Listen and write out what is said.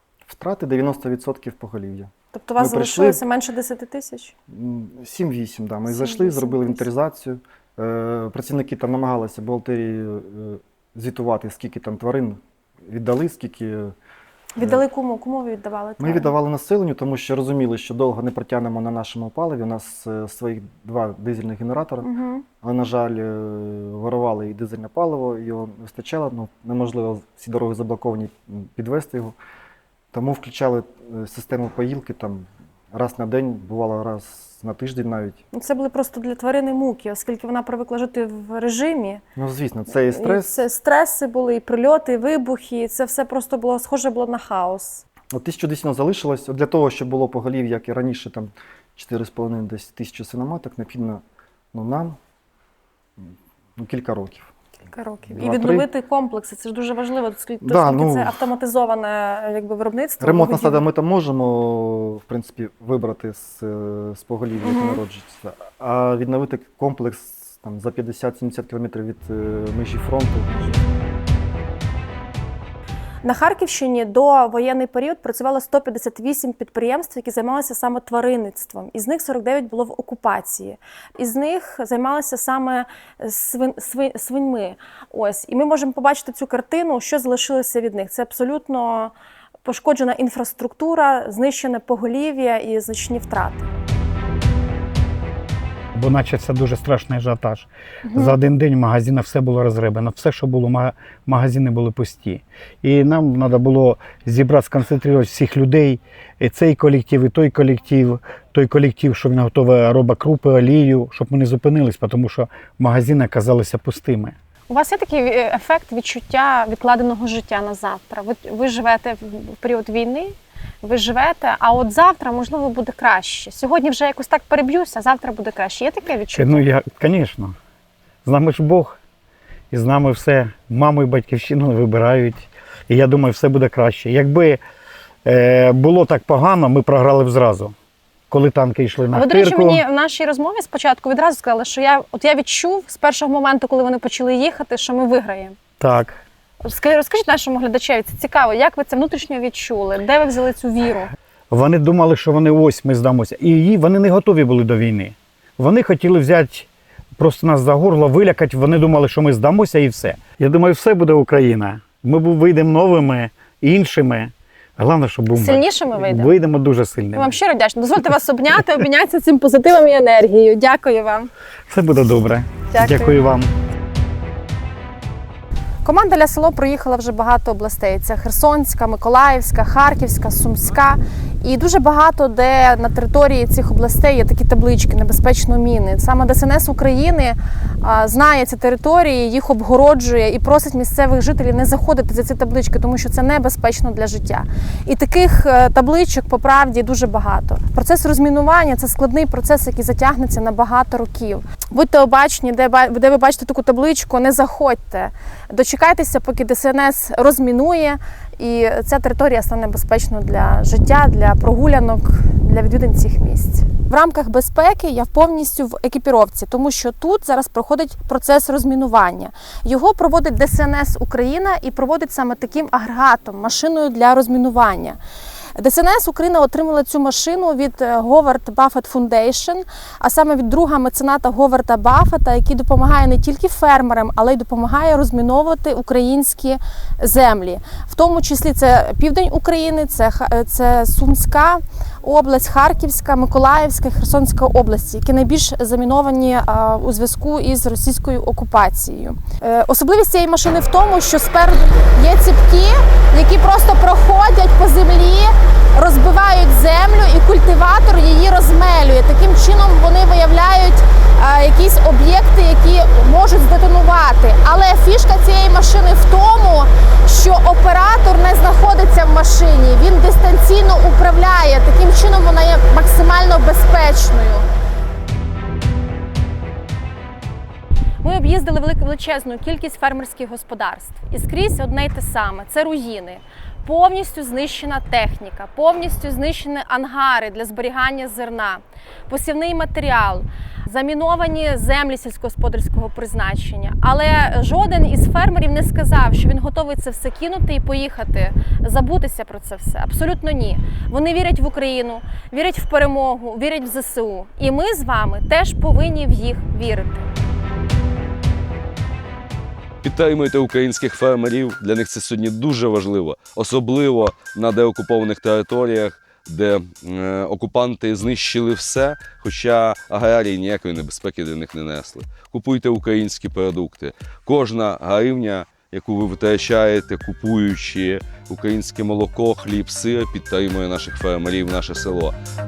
втрати 90% поголів'я. Тобто у вас Ми прийшли- залишилося менше 10 тисяч? М, 7-8, да. Ми 7-8 зайшли, зробили тисяч. інвентаризацію. Е, Працівники там намагалися бухгалтерії е, звітувати, скільки там тварин віддали, скільки. е, Віддали кому? Кому ви віддавали? Ми віддавали населенню, тому що розуміли, що довго не протягнемо на нашому паливі. У нас е, своїх два дизельних генератора. Угу. Але, на жаль, е, ворували і дизельне паливо, його не вистачало. Ну, неможливо всі дороги заблоковані м, підвести його. Тому включали е, систему поїлки там раз на день, бувало раз на тиждень навіть. Ну, Це були просто для тварини муки, оскільки вона привикла жити в режимі. Ну, звісно, це і стрес. І це стреси були, і прильоти, і вибухи. і Це все просто було схоже було на хаос. От тисячу десятина залишилось. От Для того, щоб було поголів, як і раніше, там 4,5 десь тисячі свиноматок, необхідно ну, нам ну, кілька років. Кілька років. І відновити комплекси. Це ж дуже важливо, оскільки, Да, ну, це автоматизоване якби, виробництво. Ремонтна будівель. стада ми там можемо, в принципі, вибрати з, е, з поголів'я, яке Мгм. народжується. А відновити комплекс там, за 50-70 кілометрів від е, межі фронту. На Харківщині до воєнний період працювало 158 підприємств, які займалися саме тваринництвом. Із них 49 було в окупації. Із них займалися саме свин, свин, свиньми. Ось, і ми можемо побачити цю картину, що залишилося від них. Це абсолютно пошкоджена інфраструктура, знищене поголів'я і значні втрати. Бо почався дуже страшний ажіотаж. За один день в магазинах все було розрибано, все, що було, магазини були пусті. І нам треба було зібрати, сконцентрувати всіх людей, і цей колектив, і той колектив, той колектив, що він готовий робить крупи, олію, щоб ми не зупинились, тому що магазини казалися пустими. У вас є такий е, ефект відчуття відкладеного життя на завтра. Ви, ви живете в період війни, ви живете, а от завтра, можливо, буде краще. Сьогодні вже якось так переб'юся, а завтра буде краще. Є таке відчуття? Ну, я, звісно, з нами ж Бог, і з нами все. Маму і батьківщину вибирають. І я думаю, все буде краще. Якби е, було так погано, ми програли б зразу. Коли танки йшли на А ви, до речі, мені в нашій розмові спочатку відразу сказали, що я от я відчув з першого моменту, коли вони почали їхати, що ми виграємо. Так. Розкажіть, нашому глядачеві, це цікаво, як ви це внутрішньо відчули? Де ви взяли цю віру? Вони думали, що вони ось ми здамося. І її- вони не готові були до війни. Вони хотіли взяти просто нас за горло, вилякати. Вони думали, що ми здамося і все. Я думаю, все буде Україна. Ми вийдемо новими, іншими. Головне, щоб був. Сильнішими вийдемо? Вийдемо дуже Ми сильними. вам щиро вдячні. Дозвольте вас обняти, обмінятися цим позитивом і енергією. Дякую вам. Все буде добре. Дякую. Дякую вам. Команда «Ля село проїхала вже багато областей. Це Херсонська, Миколаївська, Харківська, Сумська. І дуже багато де на території цих областей є такі таблички небезпечно міни. Саме ДСНС України знає ці території, їх обгороджує і просить місцевих жителів не заходити за ці таблички, тому що це небезпечно для життя. І таких е, табличок по правді дуже багато. Процес розмінування це складний процес, який затягнеться на багато років. Будьте обачні, де, де ви бачите таку табличку, не заходьте. Дочекайтеся, поки ДСНС розмінує, і ця територія стане безпечною для життя, для прогулянок, для відвідин цих місць. В рамках безпеки я повністю в екіпіровці, тому що тут зараз проходить процес розмінування. Його проводить ДСНС Україна і проводить саме таким агрегатом, машиною для розмінування. ДСНС Україна отримала цю машину від е, Говард Баффет Foundation, а саме від друга мецената Говарда Баффета, який допомагає не тільки фермерам, але й допомагає розміновувати українські землі. В тому числі це південь України, це, це Сумська область, Харківська, Миколаївська, Херсонська області, які найбільш заміновані у зв'язку із російською окупацією. Е, Особливість цієї машини в тому, що спереду є ціпки, які просто проходять по землі, розбивають землю, і культиватор її розмелює. Таким чином вони виявляють а, якісь об'єкти, які можуть здетонувати. Але фішка цієї машини в тому, що оператор не знаходиться в машині, він дистанційно управляє. Таким чином вона є максимально безпечною. Ми об'їздили величезну кількість фермерських господарств. І скрізь одне й те саме це руїни. повністю знищена техніка, повністю знищені ангари для зберігання зерна, посівний матеріал, заміновані землі сільськогосподарського призначення. Але жоден із фермерів не сказав, що він готовий це все кинути і поїхати, забутися про це все. Абсолютно ні. Вони вірять в Україну, вірять в перемогу, вірять в ЗСУ. І ми з вами теж повинні в їх вірити. Підтримуйте українських фермерів. Для них це сьогодні дуже важливо, особливо на деокупованих територіях, де е, окупанти знищили все, хоча аграрії ніякої небезпеки для них не несли. Купуйте українські продукти. Кожна гривня, яку ви витрачаєте, купуючи українське молоко, хліб, сир, підтримує наших фермерів, наше село.